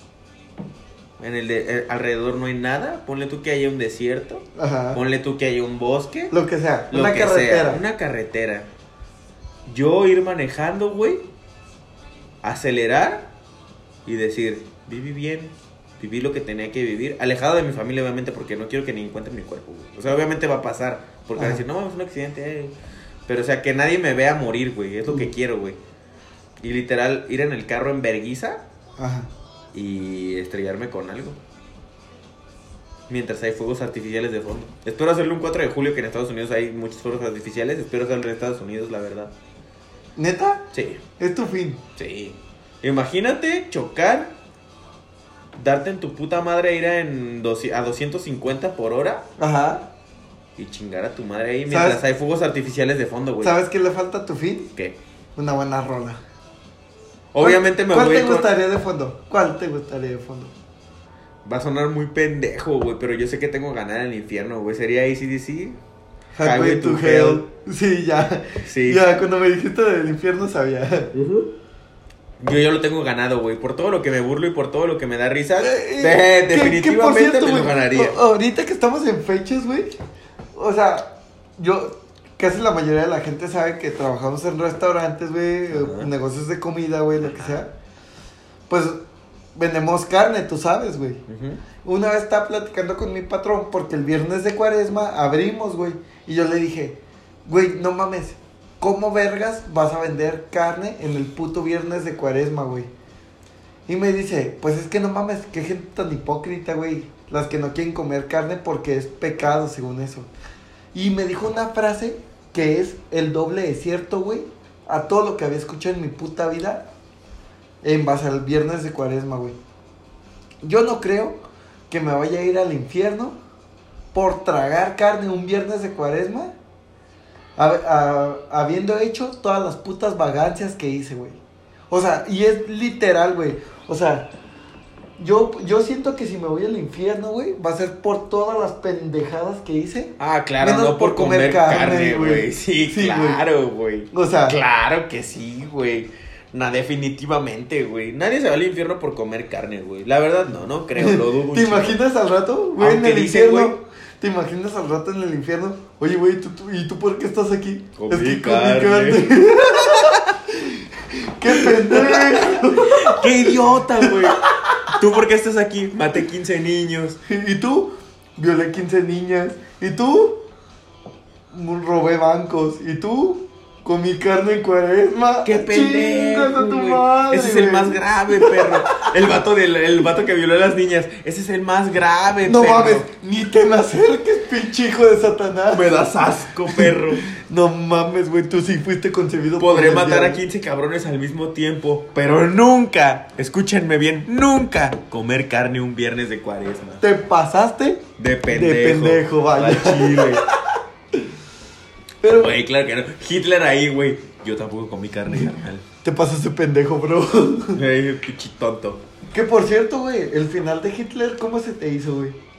En el de- eh, alrededor no hay nada. Ponle tú que haya un desierto. Ajá. Ponle tú que haya un bosque. Lo que sea. Lo una que carretera. sea, una carretera. Yo ir manejando, güey. Acelerar y decir, viví bien. Viví lo que tenía que vivir. Alejado de mi familia, obviamente, porque no quiero que ni encuentren mi cuerpo. güey. O sea, obviamente va a pasar. Porque van a Ajá. decir, no, es un accidente. eh". Pero, o sea, que nadie me vea morir, güey. Es lo que Mm. quiero, güey. Y literal, ir en el carro en verguiza Ajá. y estrellarme con algo. Mientras hay fuegos artificiales de fondo. Espero hacerlo un 4 de julio, que en Estados Unidos hay muchos fuegos artificiales. Espero hacerlo en Estados Unidos, la verdad. ¿Neta? Sí, Es tu fin. sí. Imagínate chocar, darte en tu puta madre ir a, en 200 a 250 por hora Ajá. y chingar a tu madre ahí ¿Sabes? mientras hay fuegos artificiales de fondo, güey. ¿Sabes qué le falta a tu fin? ¿Qué? Una buena rola. Obviamente me ¿Cuál voy te con- gustaría de fondo? ¿Cuál te gustaría de fondo? Va a sonar muy pendejo, güey, pero yo sé que tengo ganar en el infierno, güey. Sería ACDC. Highway, Highway to to Hell. Sí, ya. Sí. Ya, cuando me dijiste del infierno sabía. Yo ya lo tengo ganado, güey. Por todo lo que me burlo y por todo lo que me da risa, Eh, de- eh, que- que por definitivamente cierto, me lo güey, Oh, ganaría. a- Ahorita que estamos en fechas, güey. O sea, yo. Casi la mayoría de la gente sabe que trabajamos en restaurantes, güey. Ajá. eh, Negocios de comida, güey, lo que sea. Pues vendemos carne, tú sabes, güey. Ujú. Una vez estaba platicando con mi patrón porque el viernes de cuaresma abrimos, güey. Y yo le dije, güey, no mames, ¿cómo vergas vas a vender carne en el puto viernes de cuaresma, güey? Y me dice, pues es que no mames, qué gente tan hipócrita, güey. Las que no quieren comer carne porque es pecado, según eso. Y me dijo una frase que es el doble de cierto, güey. A todo lo que había escuchado en mi puta vida en base al viernes de cuaresma, güey. Yo no creo que me vaya a ir al infierno por tragar carne un viernes de cuaresma, hab- a- habiendo hecho todas las putas vagancias que hice, güey. O sea, y es literal, güey. O sea, yo, yo siento que si me voy al infierno, güey, va a ser por todas las pendejadas que hice. Ah, claro, Menos no por, comer, carne, güey. Sí, Sí, güey. claro, güey. O sea, Claro que sí, güey. Nah, definitivamente, güey. Nadie se va al infierno por comer carne, güey. La verdad, no, no creo, lo dudo. un ¿Te chingo. imaginas al rato, güey, en Aunque el dicen, infierno? güey. ¿Te imaginas al rato en el infierno? Oye, güey, ¿tú, tú- y tú por qué estás aquí? Comí carne. ¡Qué pendejo! ¡Qué idiota, güey! ¿Tú por qué estás aquí? Maté 15 niños. ¿Y tú? Violé 15 niñas. ¿Y tú? Robé bancos. ¿Y tú? Comí carne en cuaresma. ¡Qué pendejo! Chingas a tu güey! madre, Ese es el güey. más grave, perro. El vato, del, el vato que violó a las niñas. Ese es el más grave, No perro. mames, ni te me acerques, pinche hijo de Satanás. Me das asco, perro. No mames, güey, tú sí fuiste concebido Podré el matar a diablo. 15 cabrones al mismo tiempo, pero nunca, escúchenme bien, nunca comer carne un viernes de cuaresma. Te pasaste De pendejo. De pendejo, vaya. Al chile. Pero Güey, claro que no. Hitler ahí, güey. Yo tampoco comí carne, carnal. te pasaste pendejo, bro. Ey, Pinche tonto. que por cierto, güey, el final de Hitler, ¿cómo se te hizo, güey?